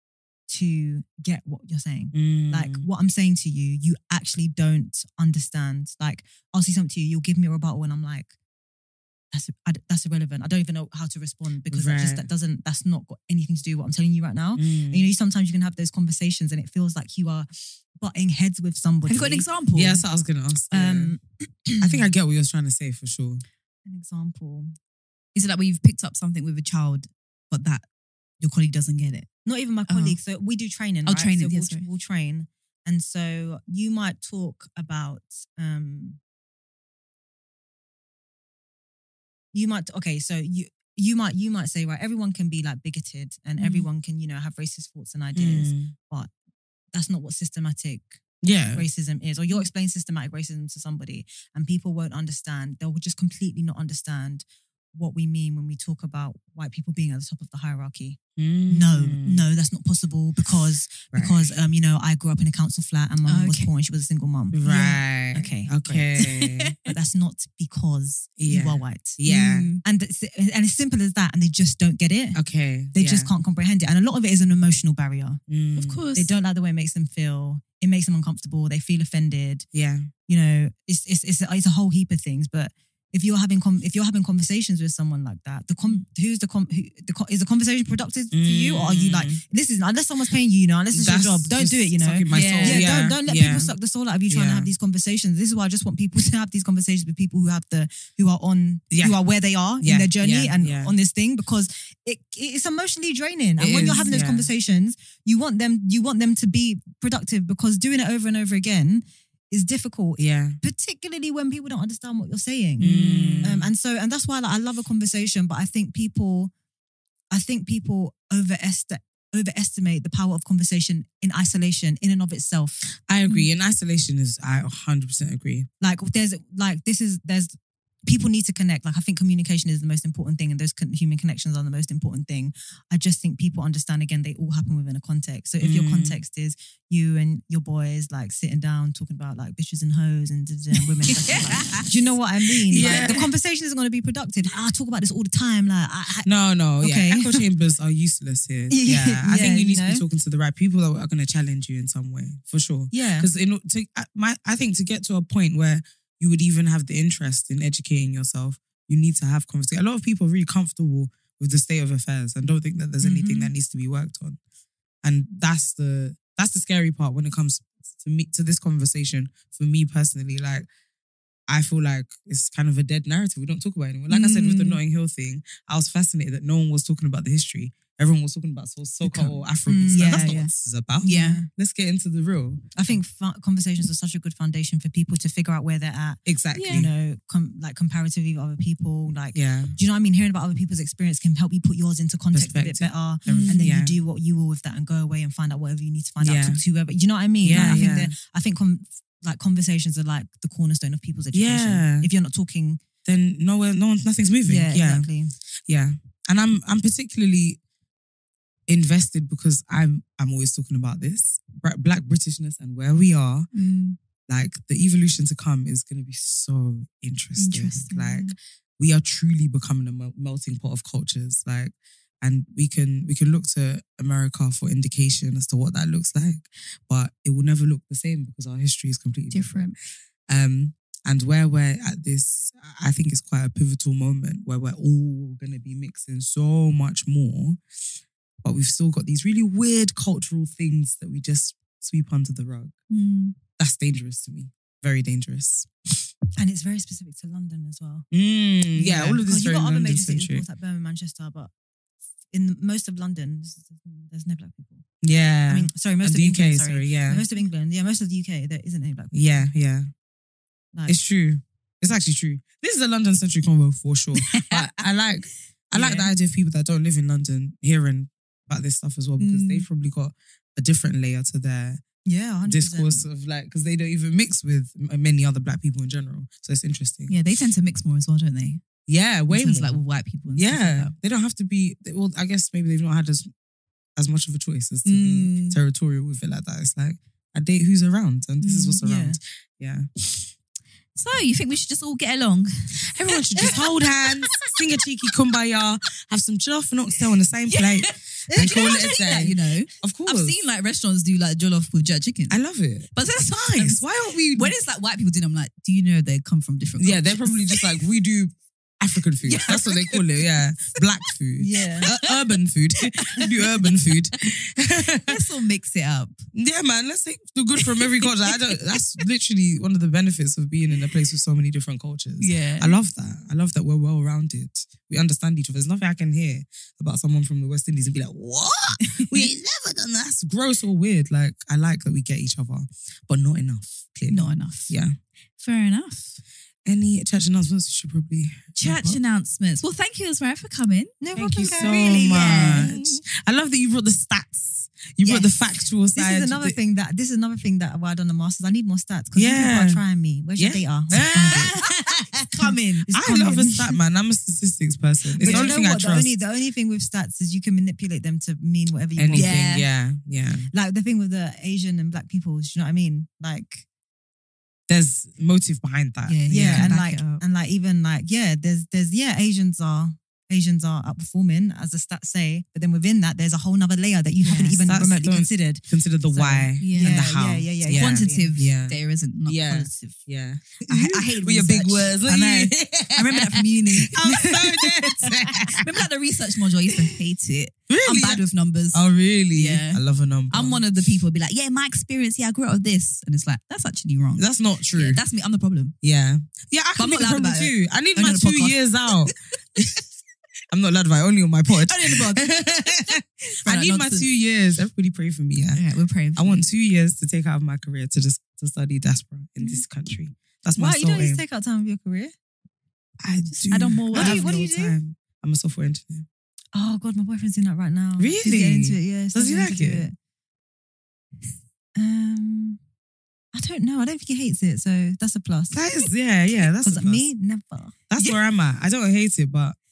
to get what you're saying. Mm. Like what I'm saying to you, you actually don't understand. Like I'll say something to you, you'll give me a rebuttal, and I'm like, that's I d that's irrelevant. I don't even know how to respond because that just Right. that doesn't that's not got anything to do with what I'm telling you right now. Mm. And, you know, sometimes you can have those conversations, and it feels like you are butting heads with somebody. Have you got an example? Yeah, that's what I was gonna ask. yeah. Um, I think I get what you're trying to say for sure. an example. Is it like where you've picked up something with a child, but that your colleague doesn't get it? Not even my Uh-huh. colleagues. So we do training. Oh, right? training, So yeah, we'll, sorry. we'll train, and so you might talk about. um You might okay. So you you might you might say right. Everyone can be like bigoted, and Mm. everyone can you know have racist thoughts and ideas. That's not what systematic Yeah. racism is, or you'll explain systematic racism to somebody, and people won't understand. They'll just completely not understand what we mean when we talk about white people being at the top of the hierarchy Mm. no, no, that's not possible because Right. because um, you know, I grew up in a council flat and my mum was Okay. poor and she was a single mum. Right. Okay, Okay. But that's not because you Yeah. are white. yeah. Mm. And it's, and it's simple as that, and they just don't get it. Okay. They just can't comprehend it. And a lot of it is an emotional barrier. Mm. Of course. They don't like the way it makes them feel. It makes them uncomfortable. They feel offended. Yeah. You know, it's it's it's, it's a whole heap of things. But if you're having com- if you're having conversations with someone like that, the com- who's the com- who, the co- is the conversation productive for you, or are you like Mm. this is unless someone's paying you, you know, unless it's your That's job, don't just do it, you know. sucking my Yeah. soul. Yeah, Yeah. don't don't let Yeah. people suck the soul out of you trying to Yeah. have these conversations. This is why I just want people to have these conversations with people who have the who are on Yeah. who are where they are in Yeah. their journey Yeah. and Yeah. on this thing because it it's emotionally draining. And It when you're is, having those yeah. conversations, you want them you want them to be productive because doing it over and over again is difficult, Yeah. particularly when people don't understand what you're saying. Mm. Um, and so, and that's why like, I love a conversation, but I think people, I think people overestimate overestimate the power of conversation in isolation in and of itself. I agree. And isolation is, I 100% agree. Like there's like this is there's people need to connect. Like I think communication is the most important thing, and those con- human connections are the most important thing. I just think people understand again they all happen within a context. So if your Mm. context is you and your boys like sitting down talking about like bitches and hoes and, da- da- da, women, like, do you know what I mean? Yeah. Like, the conversation isn't going to be productive. Ah, I talk about this all the time. Like I, I, No, no. Yeah. Okay. Echo chambers are useless here. Yeah. I Yeah, think you you need to know? be talking to the right people that are going to challenge you in some way, for sure. yeah. Because in to I- my, I think to get to a point where you would even have the interest in educating yourself, you need to have conversation. A lot of people are really comfortable with the state of affairs and don't think that there's anything Mhm. that needs to be worked on. And that's the that's the scary part when it comes to me to this conversation for me personally. Like I feel like it's kind of a dead narrative. We don't talk about it anymore. Like I said with the Mm. Notting Hill thing, I was fascinated that no one was talking about the history. Everyone was talking about so soccer or Afrobeats. Like, that's Mm, yeah, not yeah. what this is about. Yeah. Let's get into the real. I think fa- conversations are such a good foundation for people to figure out where they're at. Exactly. You know, com- like comparatively with other people, like Yeah. do you know what I mean? Hearing about other people's experience can help you put yours into context a bit Perspective. better. Everything. Mm. And then Yeah. you do what you will with that and go away and find out whatever you need to find Yeah. out. Talk to whoever. Do you know what I mean? Yeah, Like, I think yeah. that I think com- like conversations are like the cornerstone of people's education. Yeah. If you're not talking, Then no one, no one, nothing's moving. yeah, Yeah. exactly. yeah and i'm i'm particularly invested because i'm i'm always talking about this Bra- black britishness and where we are like the evolution to come is going to be so interesting, Interesting, like we are truly becoming a mel- melting pot of cultures like and we can we can look to america for indication as to what that looks like but it will never look the same because our history is completely different. Different. Um, and where we're at this, I think it's quite a pivotal moment where we're all going to be mixing so much more, but we've still got these really weird cultural things that we just sweep under the rug. That's dangerous to me. Very dangerous. And it's very specific to London as well. yeah, all of this Mm, Because is you've very got other London major cities, of centric. course, like Birmingham, Manchester, but in most of London, there's no black people. Yeah, I mean, sorry, most and of the England. UK, sorry. sorry, yeah, Most of England, yeah, most of the UK, there isn't any black people. yeah, yeah. Like, It's true. It's actually true. This is a London centric convo for sure. But I like I like Yeah. the idea of people that don't live in London hearing about this stuff as well because Mm. they've probably got a different layer to their yeah, 100%. discourse of like because they don't even mix with m- many other black people in general. So it's interesting. Yeah, they tend to mix more as well, don't they? Yeah, In way more. terms of, like with white people. And stuff yeah, like they don't have to be. they- Well, I guess maybe they've not had as as much of a choice as to be Mm. territorial with it like that. It's like I date who's around, and this is what's Hmm, Mm, yeah. around. yeah. that. So you think we should just all get along? Everyone should just hold hands, sing a cheeky kumbaya, have some jollof and oxtail on the same plate, and call it a day. you know, Of course, I've seen like restaurants do like jollof with jerk chicken, I love it. but that's Nice. nice. Why aren't we? When it's like white people doing, I'm like, do you know they come from different? yeah, they're cultures? probably just like we do African food. Yeah, That's what they call it. Yeah, black food. yeah. Uh, urban food. we do urban food. Let's all mix it up. yeah, man. Let's take the good from every culture. I don't. That's literally one of the benefits of being in a place with so many different cultures. Yeah, I love that. I love that we're well rounded. We understand each other. There's nothing I can hear about someone from the West Indies and be like, what? We ain't never done that. That's gross or weird. Like, I like that we get each other, but not enough, clearly. not enough. Yeah. fair enough. Any church announcements we should probably. wrap Church up? announcements. Well, thank you, Ismail, for coming. No Thank you so yeah. much. I love that you brought the stats. You brought the Yes. factual This side. is another the- thing that this is another thing that why I done the masters. I need more stats because Yeah. people are trying me. Where's your Yeah. Ah, data? coming. It's I coming. love a stat, man. I'm a statistics person. But It's the you only know thing I what? The trust. only, the only thing with stats is you can manipulate them to mean whatever you Anything. want. Yeah. yeah, Like the thing with the Asian and black people, do you know what I mean? Like There's motive behind that. Yeah, yeah, can and back like it up. and like even like yeah, there's there's yeah, Asians are Asians are outperforming as the stats say, but then within that there's a whole nother layer that you haven't Yes, even that's remotely the- considered. Consider the So, why yeah, and the yeah, how. yeah, yeah, yeah. Quantitative Yeah. there isn't, not Yeah. qualitative. Yeah. I, Mm-hmm. I hate With your big research. words. I look know. you. I remember that from uni. I'm so dead. remember like the research module. I used to hate it. really? I'm bad with numbers. Oh, really? Yeah. I love a number. I'm one of the people who be like, yeah, my experience. Yeah, I grew up with this, and it's like that's actually wrong. That's not true. Yeah, Yeah. that's me. I'm the problem. yeah. I But can I'm be not the loud problem about it. too. I need Only my on the two podcast. years out. I'm not loud about it, only on my pod. Only on the pod. I Right, need my nonsense. two years. Everybody pray for me. Yeah. All right, we're praying. I want two years to take out of my career to just to study diaspora in this country. That's my Why you sole don't need aim. to take out time of your career? I do. add on more I work. have What do you no do? time. I'm a software engineer. Oh god, my boyfriend's doing that right now. He's Really? getting into it, yeah. he's Does he starting to like do it? Um, I don't know. I don't think he hates it, so that's a plus. That is, yeah, yeah. That's a Because plus. me, never, That's where I'm at. I don't hate it, but